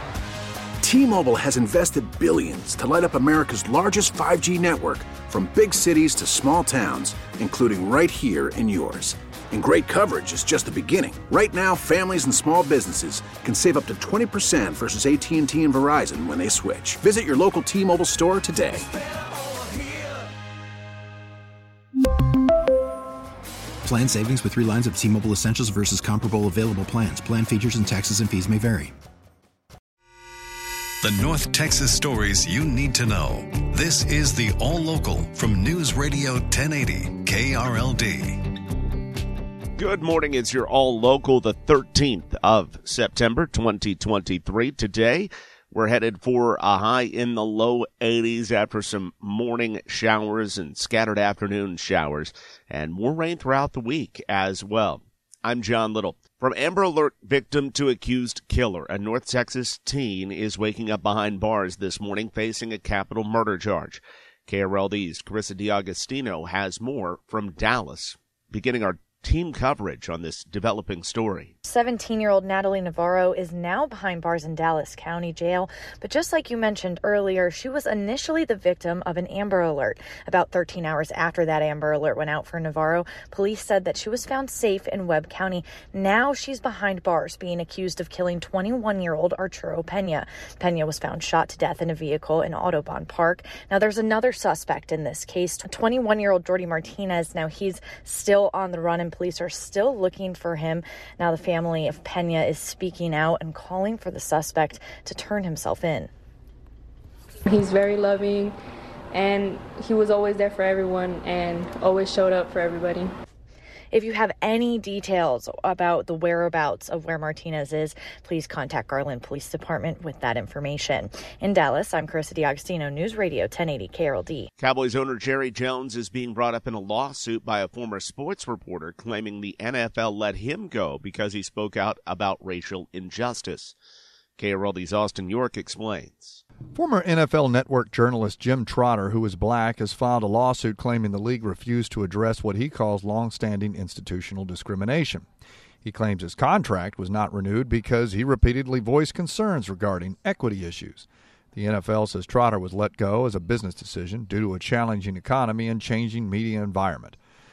T Mobile has invested billions to light up America's largest 5G network from big cities to small towns, including right here in yours. And great coverage is just the beginning. Right now, families and small businesses can save up to 20% versus AT&T and Verizon when they switch. Visit your local T-Mobile store today. Plan savings with three lines of T Mobile Essentials versus comparable available plans. Plan features and taxes and fees may vary. The North Texas stories you need to know. This is the All Local from News Radio 1080 KRLD. Good morning. It's your All Local, the 13th of September 2023. Today, we're headed for a high in the low 80s after some morning showers and scattered afternoon showers and more rain throughout the week as well. I'm John Little. From Amber Alert victim to accused killer, a North Texas teen is waking up behind bars this morning facing a capital murder charge. KRLD's Carissa D'Agostino has more from Dallas. Beginning our team coverage on this developing story. 17 year old Natalie Navarro is now behind bars in Dallas County Jail. But just like you mentioned earlier, she was initially the victim of an Amber Alert. About 13 hours after that Amber Alert went out for Navarro, police said that she was found safe in Webb County. Now she's behind bars, being accused of killing 21 year old Arturo Pena. Pena was found shot to death in a vehicle in Audubon Park. Now there's another suspect in this case, 21 year old Jordy Martinez. Now he's still on the run and police are still looking for him. Now, the family of Pena is speaking out and calling for the suspect to turn himself in. He's very loving and he was always there for everyone and always showed up for everybody. If you have any details about the whereabouts of where Martinez is, please contact Garland Police Department with that information. In Dallas, I'm Carissa D'Agostino, News Radio 1080 KRLD. Cowboys owner Jerry Jones is being brought up in a lawsuit by a former sports reporter claiming the NFL let him go because he spoke out about racial injustice. KRLD's Austin York explains. Former NFL Network journalist Jim Trotter, who is black, has filed a lawsuit claiming the league refused to address what he calls longstanding institutional discrimination. He claims his contract was not renewed because he repeatedly voiced concerns regarding equity issues. The NFL says Trotter was let go as a business decision due to a challenging economy and changing media environment.